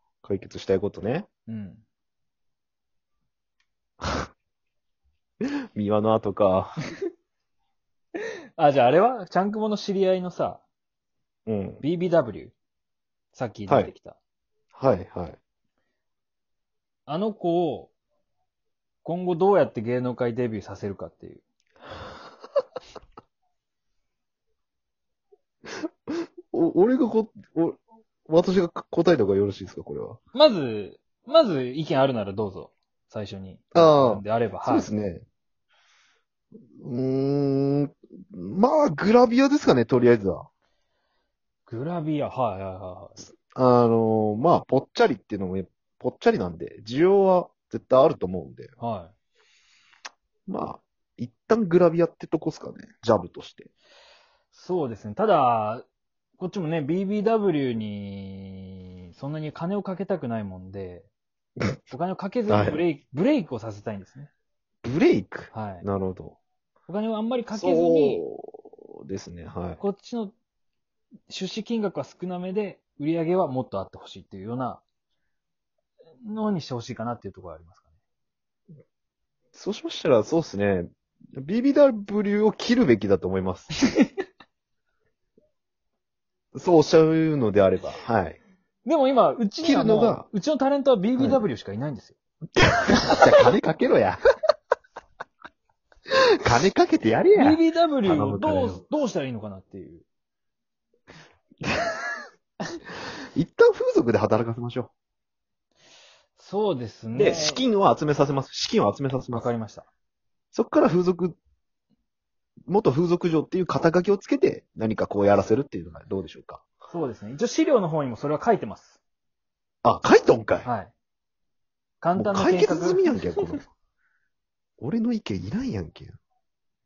解決したいことね。うん。三輪の後か。あ、じゃああれはチャンクモの知り合いのさ、うん。 BBW。さっき出てきた。はい、はい。あの子を、今後どうやって芸能界デビューさせるかっていう。お、俺がこ、お、私が答えた方がよろしいですか、これは。まず、まず意見あるならどうぞ。最初に。ああであれば、そうはい。ですね。うーん。まあ、グラビアですかね、とりあえずは。グラビア、はいはいはいはい。あの、まあ、ぽっちゃりっていうのも、ぽっちゃりなんで、需要は絶対あると思うんで。はまあ、一旦グラビアってとこっすかね。ジャブとして。い。そうですね。ただ、こっちもね、BBW に、そんなに金をかけたくないもん で、お金をかけずにブレイク、ブレイクをさせたいんですね。ブレイク。はい。なるほど。お金をあんまりかけずに、そうですね、はい。こっちの出資金額は少なめで、売り上げはもっとあってほしいっていうようなのにしてほしいかなっていうところはありますかね。そうしましたら、そうですね。BBW を切るべきだと思い ます。そうおっしゃるのであれば。はい。でも今、うちには切るのもがう、うちのタレントは BBW しかいないんですよ。じゃあ金かけろ や。金かけてやれや。 BBW をど頼むからう、どうしたらいいのかなっていう。一旦風俗で働かせましょそうですう。ね。で、資金を集めさせます。資金を集めさせまわすか。りました。そっから風俗、元風俗嬢っていう肩書きをつけて何かこうやらせるっていうのがどうでしょうか。そうですね。一応資料の方にもそれは書いてます。あ、書いとんかい。はい。簡もう単な解検決済み索。やんけ、この。俺の意見いらんやんけ。